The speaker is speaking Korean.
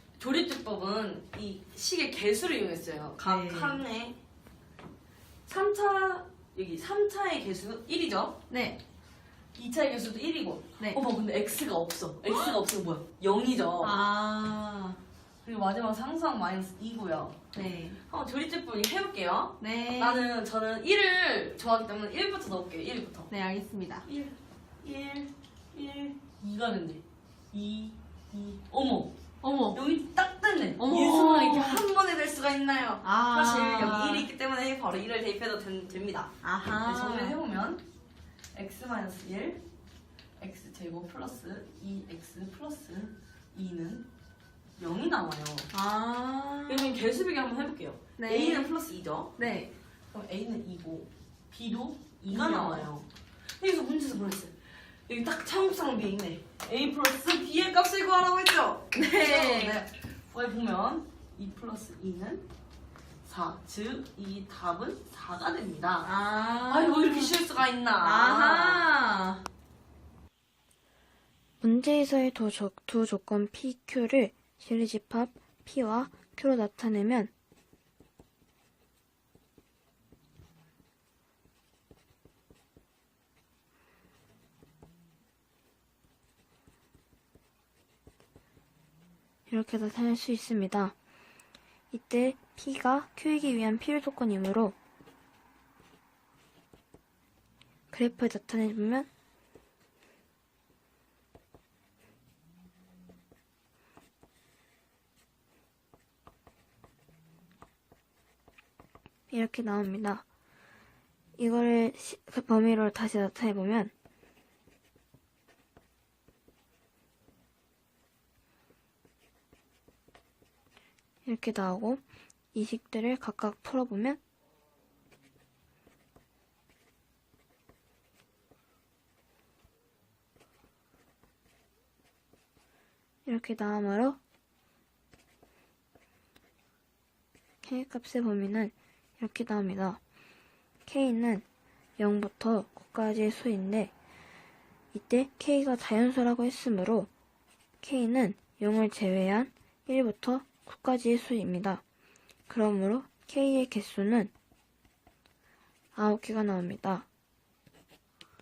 조립제법은 이 식의 개수를 이용했어요. 각 네. 칸에 3차 여기 3차의 개수 1이죠. 네. 2차의 개수도 1이고. 네. 어머 근데 x가 없어. x가 없으면 뭐야? 0이죠. 아. 그리고 마지막 상수항 마이너스 2고요. 네. 한번 조립제법 해볼게요. 네. 나는 저는 1을 좋아하기 때문에 1부터 넣을게요. 1부터. 네, 알겠습니다. 1, 1, 1, 2가 된대. 2, 2. 어머, 어머. 여기 딱 됐네. 어머. 인수가 이렇게 한 번에 될 수가 있나요? 아. 사실 여기 1이 있기 때문에 바로 1을 대입해도 된- 됩니다. 아하. 네, 정리해보면 x-1, x제곱 플러스 2x 플러스 2는 0이 나와요. 아. 그러면 개수비교 한번 해볼게요. 네. a는 플러스 2죠. 네. 그럼 a는 2고 b도 2가 이요. 나와요. 여기서 문제에서 뭐랬어요? 여기 딱 차곡상 위에 있네. a 플러스 b의 값을 구하라고 했죠? 네. 네. 거기 보면 2 플러스 2는 4. 즉, 이 답은 4가 됩니다. 아. 아이고, 이렇게 쉴 수가 있나. 아하. 문제에서의 두, 조, 두 조건 P, Q를 실리집합 P와 Q로 나타내면 이렇게 나타낼 수 있습니다. 이때 P가 Q이기 위한 필요 조건이므로 그래프에 나타내보면 이렇게 나옵니다. 이거를 시- 그 범위로 다시 나타내보면 이렇게 나오고 이 식들을 각각 풀어보면 이렇게 나오므로 k 값의 범위는 이렇게 나옵니다. k는 0부터 9까지의 수인데 이때 k가 자연수라고 했으므로 k는 0을 제외한 1부터 9까지의 수입니다. 그러므로 k의 개수는 9개가 나옵니다.